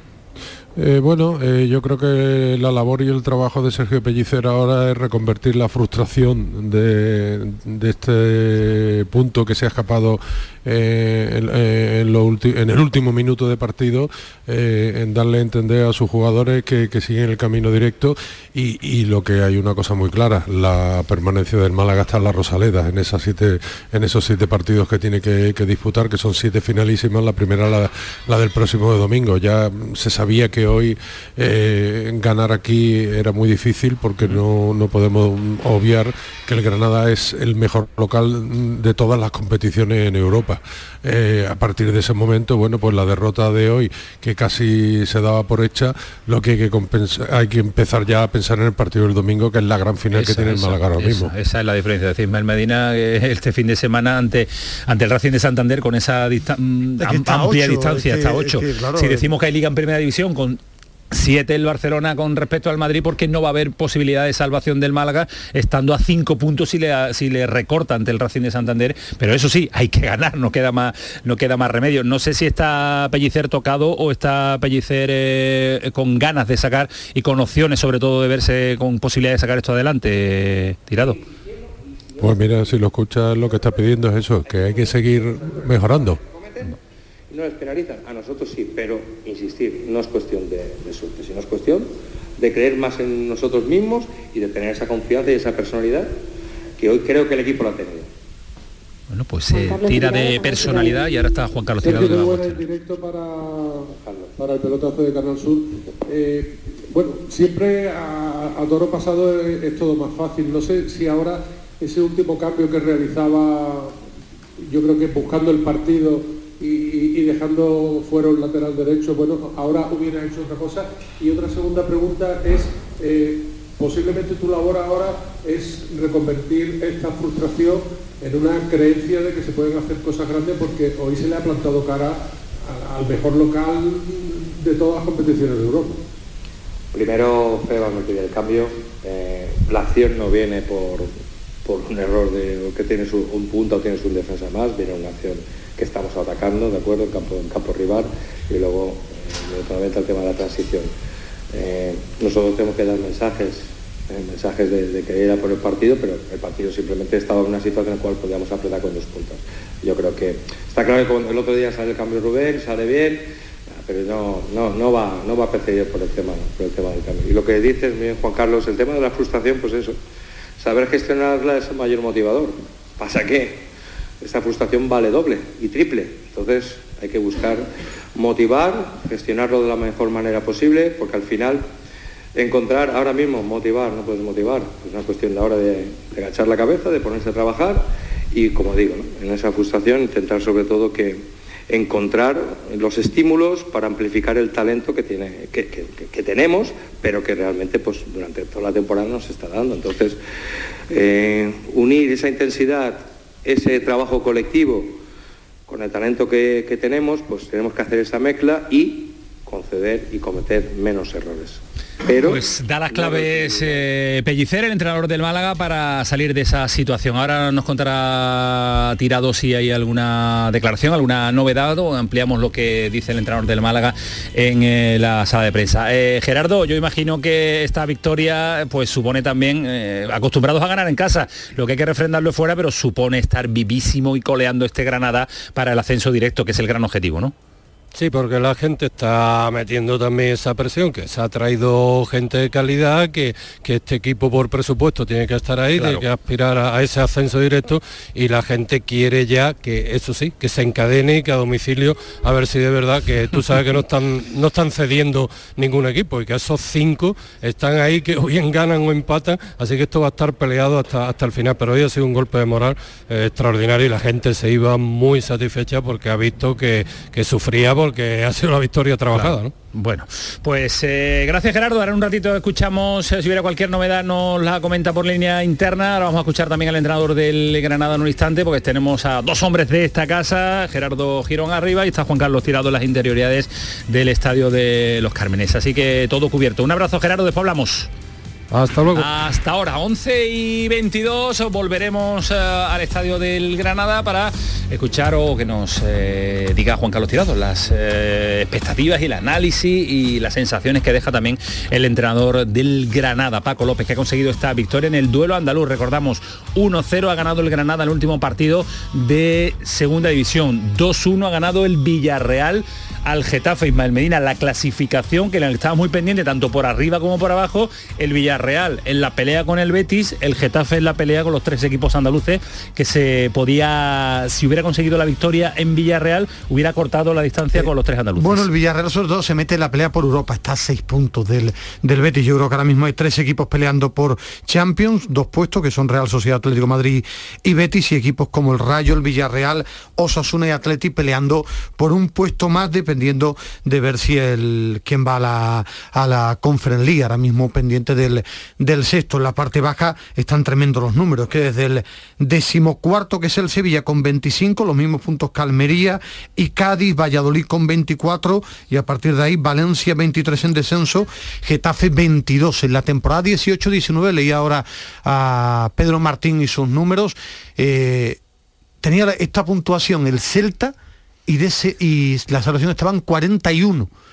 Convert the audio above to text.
Eh, bueno, eh, yo creo que la labor y el trabajo de Sergio Pellicer ahora es reconvertir la frustración de, este punto que se ha escapado eh, en, el último minuto de partido, en darle a entender a sus jugadores que, siguen el camino directo y, lo que hay una cosa muy clara, la permanencia del Málaga está en la Rosaleda, en, esos siete partidos que tiene que, que disputar, que son siete finalísimas, la primera la, la del próximo domingo. Ya se sabía que hoy eh, ganar aquí era muy difícil porque no, no podemos obviar que el Granada es el mejor local de todas las competiciones en Europa. Eh, a partir de ese momento, bueno, pues la derrota de hoy, que casi se daba por hecha, lo que hay que, compensa- hay que empezar ya a pensar en el partido del domingo, que es la gran final que Esa, tiene el Málaga ahora esa, mismo. esa es la diferencia. Es decir, Ismael Medina eh, este fin de semana ante, ante el Racing de Santander con esa dista- Es que am- está amplia distancia, es que- hasta es 8. que, claro, si decimos que hay liga en primera división con siete el Barcelona con respecto al Madrid porque no va a haber posibilidad de salvación del Málaga estando a cinco puntos si le, si le recorta ante el Racing de Santander. Pero eso sí hay que ganar no queda más no queda más remedio. No sé si está Pellicer tocado o está Pellicer eh, con ganas de sacar y con opciones sobre todo de verse con posibilidad de sacar esto adelante tirado. Pues mira, si lo escuchas, lo que está pidiendo es eso, que hay que seguir mejorando. No les penalizan, a nosotros sí, pero insistir, no es cuestión de, de suerte, sino es cuestión de creer más en nosotros mismos y de tener esa confianza y esa personalidad que hoy creo que el equipo lo ha tenido. bueno pues se tira de personalidad y ahora está Juan Carlos Tirado Sergio, de la en directo para, para el pelotazo de Canal Sur. Eh, bueno, siempre a, a toro pasado es, es todo más fácil. No sé si ahora ese último cambio que realizaba, yo creo que buscando el partido y, dejando fuera un lateral derecho, bueno, ahora hubiera hecho otra cosa. Y otra segunda pregunta es, eh, posiblemente tu labor ahora es reconvertir esta frustración en una creencia de que se pueden hacer cosas grandes porque hoy se le ha plantado cara al mejor local de todas las competiciones de Europa. Primero, Feba me pide el cambio. Eh, la acción no viene por, por un error de que tienes un punto o tienes un defensa más, viene una acción que estamos atacando, ¿de acuerdo? En campo, en campo rival y luego, eh, el tema de la transición. Eh, nosotros tenemos que dar mensajes, eh, mensajes de, de, querer ir a por el partido, pero el partido simplemente estaba en una situación en la cual podíamos apretar con dos puntos. Yo creo que está claro que el otro día sale el cambio Rubén, sale bien, pero no, no, no, va, no va a perseguir por el, tema, por el tema del cambio. Y lo que dices, bien, Juan Carlos, el tema de la frustración, pues eso, saber gestionarla es el mayor motivador. Pasa que esa frustración vale doble y triple. Entonces hay que buscar motivar, gestionarlo de la mejor manera posible, porque al final encontrar ahora mismo motivar, no puedes motivar, es una cuestión de ahora de, agachar la cabeza, de ponerse a trabajar y como digo, en esa frustración intentar sobre todo que encontrar los estímulos para amplificar el talento que, tiene, que, que, tenemos, pero que realmente pues, durante toda la temporada nos está dando. Entonces, eh, unir esa intensidad, ese trabajo colectivo con el talento que tenemos, pues tenemos que hacer esa mezcla y conceder y cometer menos errores. Pero pues da las claves eh, Pellicer, el entrenador del Málaga, para salir de esa situación. Ahora nos contará Tirado si hay alguna declaración, alguna novedad o ampliamos lo que dice el entrenador del Málaga en eh, la sala de prensa. Eh, Gerardo, yo imagino que esta victoria pues supone también, acostumbrados a ganar en casa, lo que hay que refrendarlo fuera, pero supone estar vivísimo y coleando este Granada para el ascenso directo, que es el gran objetivo, ¿no? Sí, porque la gente está metiendo también esa presión, que se ha traído gente de calidad, que, que este equipo por presupuesto tiene que estar ahí, tiene que aspirar a, ese ascenso directo y la gente quiere ya que, eso sí, que se encadene y que a domicilio, a ver si de verdad que tú sabes que no están, no están cediendo ningún equipo y que esos cinco están ahí que o bien ganan o empatan, así que esto va a estar peleado hasta, hasta el final, pero hoy ha sido un golpe de moral eh, extraordinario y la gente se iba muy satisfecha porque ha visto que, que sufría porque ha sido la victoria trabajada. ¿no? Bueno, pues eh, gracias Gerardo. Ahora en un ratito escuchamos, eh, si hubiera cualquier novedad nos la comenta por línea interna. Ahora vamos a escuchar también al entrenador del Granada en un instante, porque tenemos a dos hombres de esta casa, Gerardo Girón arriba y está Juan Carlos Tirado en las interioridades del estadio de Los Cármenes. Así que todo cubierto. Un abrazo Gerardo, después hablamos. Hasta luego. Hasta ahora, 11 y 22, volveremos eh, al estadio del Granada para escuchar o que nos eh, diga Juan Carlos Tirado las eh, expectativas y el análisis y las sensaciones que deja también el entrenador del Granada, Paco López, que ha conseguido esta victoria en el duelo andaluz. Recordamos, 1-0 ha ganado el Granada en el último partido de segunda división, 2-1 ha ganado el Villarreal al Getafe Ismael Medina, la clasificación que le estaba muy pendiente tanto por arriba como por abajo, el Villarreal en la pelea con el Betis, el Getafe en la pelea con los tres equipos andaluces que se podía, si hubiera conseguido la victoria en Villarreal, hubiera cortado la distancia con los tres andaluces. Bueno, el Villarreal sobre todo se mete en la pelea por Europa, está a seis puntos del, del Betis, yo creo que ahora mismo hay tres equipos peleando por Champions, dos puestos que son Real Sociedad Atlético Madrid y Betis y equipos como el Rayo, el Villarreal, Osasuna y Atleti peleando por un puesto más de pendiendo de ver si el quién va a la, a la Conference League, ahora mismo pendiente del, del sexto. En la parte baja están tremendos los números, que desde el decimocuarto, que es el Sevilla, con 25, los mismos puntos que Almería y Cádiz, Valladolid con 24, y a partir de ahí Valencia 23 en descenso, Getafe 22. En la temporada 18-19 leí ahora a Pedro Martín y sus números. Eh, tenía esta puntuación el Celta y, de ese, y la salvación estaban 41